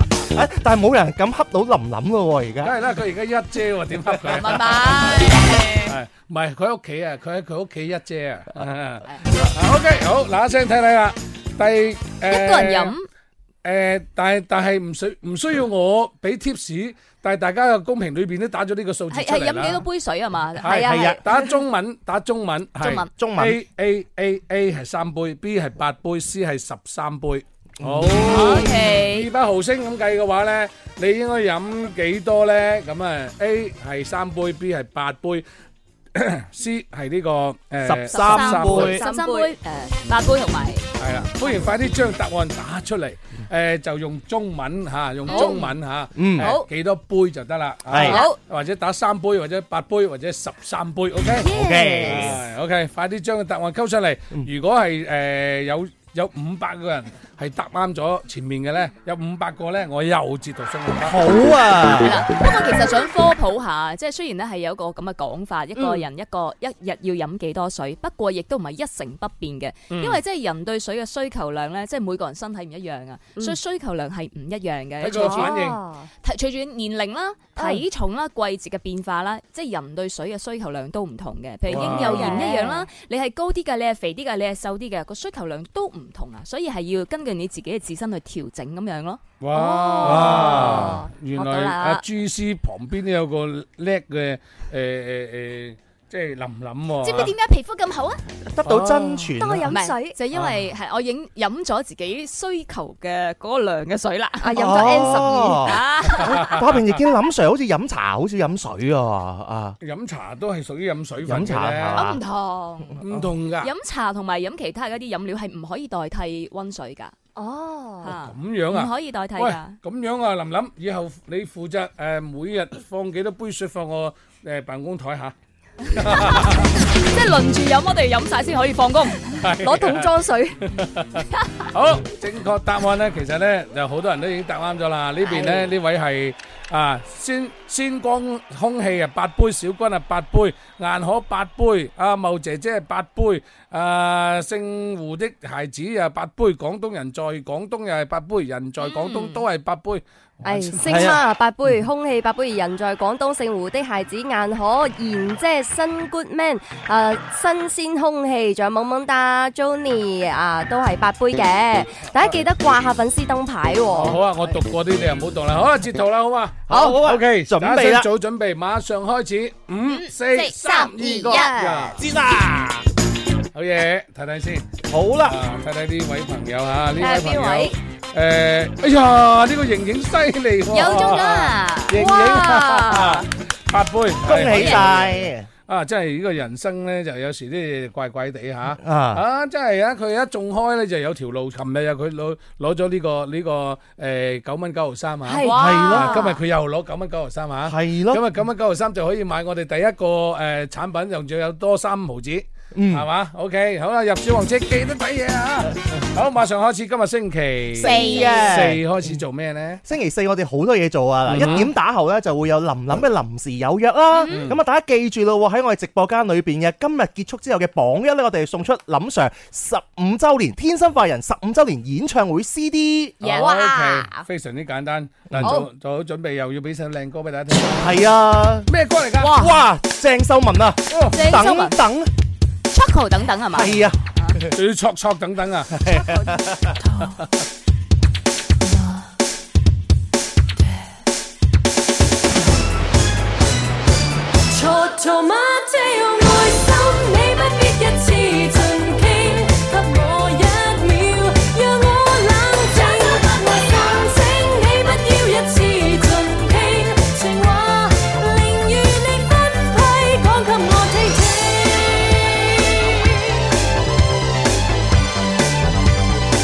啊但係冇人敢恰到林林咯喎，梗而家。係啦，佢而家一姐喎，點恰啊 佢？拜拜。係唔係佢喺屋企啊？佢喺佢屋企一姐啊。啊 OK，好嗱一聲睇睇啦。第誒一個人飲，诶、但系但系唔需唔需要我俾 tips，但系大家嘅公屏裏边都打咗呢個數字係出係嚟飲幾多啦。杯水啊嘛？係係啊係啊打中 文，打中文，係中文中文 A A A A 係三杯，B 係八杯，C 係十三杯。嗯好， O 二 K，百毫升咁計嘅話咧，你應該飲幾多咧？咁啊，A 係三杯，B 係八杯 ，C 係呢、個呃个诶十三杯十三杯，誒八杯同埋系啦，歡迎快啲將答案打出嚟，诶、就用中文吓，用中文吓，嗯誒好幾多杯就得啦，係啊好，或者打三杯，或者八杯，或者十三杯，OK，OK，、OK，快啲將個答案溝出嚟。如果係诶、誒有有五百個人係答啱咗前面嘅咧，有五百個咧，我又折到送紅包。好啊係！啦。不過其實想科普下， 即係雖然咧係有個咁嘅講法，一嗯個人一個一日要飲幾多水，不過亦都唔係一成不變嘅，嗯因為即係人對水嘅需求量咧，即係每個人身體唔一樣啊，所以需求量係唔一樣嘅。嗯睇隨佢住反應。嗯睇隨住年齡啦、體重啦、季節嘅變化啦，即係人對水嘅需求量都唔同嘅。譬如嬰幼兒唔一樣啦，你係高啲嘅，你係肥啲嘅，你係瘦啲嘅，個需求量都唔同啊，所以係要根據你自己嘅自身去調整咁樣咯。哇！原學到來啦阿朱師旁邊都有個叻嘅诶诶诶，即係林林喎。知唔知點解皮膚咁好啊？得到真傳多啊，飲水就因為係我影飲咗自己需求嘅嗰個量嘅水啦。啊，飲咗 N 十二。哦啊，我平時見林 Sir 好似飲茶，好少飲水啊！啊，飲茶都係屬於飲水分飲茶嘅係嘛我唔同。咧，唔同㗎。飲茶同埋飲其他嗰啲飲料係唔可以代替温水㗎，哦，嚇咁樣唔啊？可以代替喂㗎。，咁樣啊，林林，以後你負責誒每日放幾多杯水放我誒辦公台下。即係輪住飲，我哋飲晒先可以放工。攞桶裝水，好，正確答案咧，其實咧就好多人都已經答啱咗啦。呢邊咧呢位係啊先先光空氣啊八杯，小軍啊八杯，硬可八杯，阿茂姐姐八杯，啊姓胡的孩子啊八杯，廣東人在廣東又係八杯，人在廣東都係八杯。係星媽八杯，空氣八杯，人在廣東姓胡的孩子，硬可賢姐新 good man，誒新鮮空氣，仲有萌萌哒 Johnny 啊，都係八杯嘅。大家記得掛下粉絲燈牌喎。好啊，我讀過啲你又唔好讀啦。好啊，截圖啦，好嘛？好好啊 OK，準備啦大家做好準備，馬上開始，五、四、三、二、一，Dạ. 呀知啦！好嘢，睇睇先。好啦。啊，睇睇呢位朋友啊，呢睇位下朋邊友位，誒，哎呀，呢個盈盈犀利喎，有中啦盈盈哇 八杯，恭喜晒！啊，真係呢個人生咧，就有時啲嘢怪怪地嚇。啊啊，啊，真係啊！佢一中開咧就有條路，琴日啊佢攞攞咗呢個呢、個誒九蚊九毫三啊，係哇啊今日佢又攞九蚊九毫三啊，係咯，咁啊九蚊九毫三就可以買我哋第一個誒、呃、產品，仲仲有多三毫子。嗯係嘛？OK，好啦，入小王子記得睇嘢 啊！好，馬上開始，今日星期四四開始做咩咧？星期四我哋好多嘢做啊！嗱，嗯哼一點打後咧就會有林林嘅臨時有約啦。咁啊，大家記住咯喎，喺我哋直播間裏邊嘅今日結束之後嘅榜一咧，我哋送出林 Sir 十五週年天生快人十五週年演唱會 CD。 OK，非常之簡單，但做做好準備，又要俾首靚歌俾大家聽。係啊，咩歌嚟㗎？哇！鄭秀文啊，哦鄭秀文等等， Choco 等等係嘛？ 係啊，仲要戳戳等等 啊！坐坐馬車用愛心，你不必一次盡傾，給我一秒，讓我冷靜。我心情你不要一次盡傾，情話寧願你分批講給我聽聽。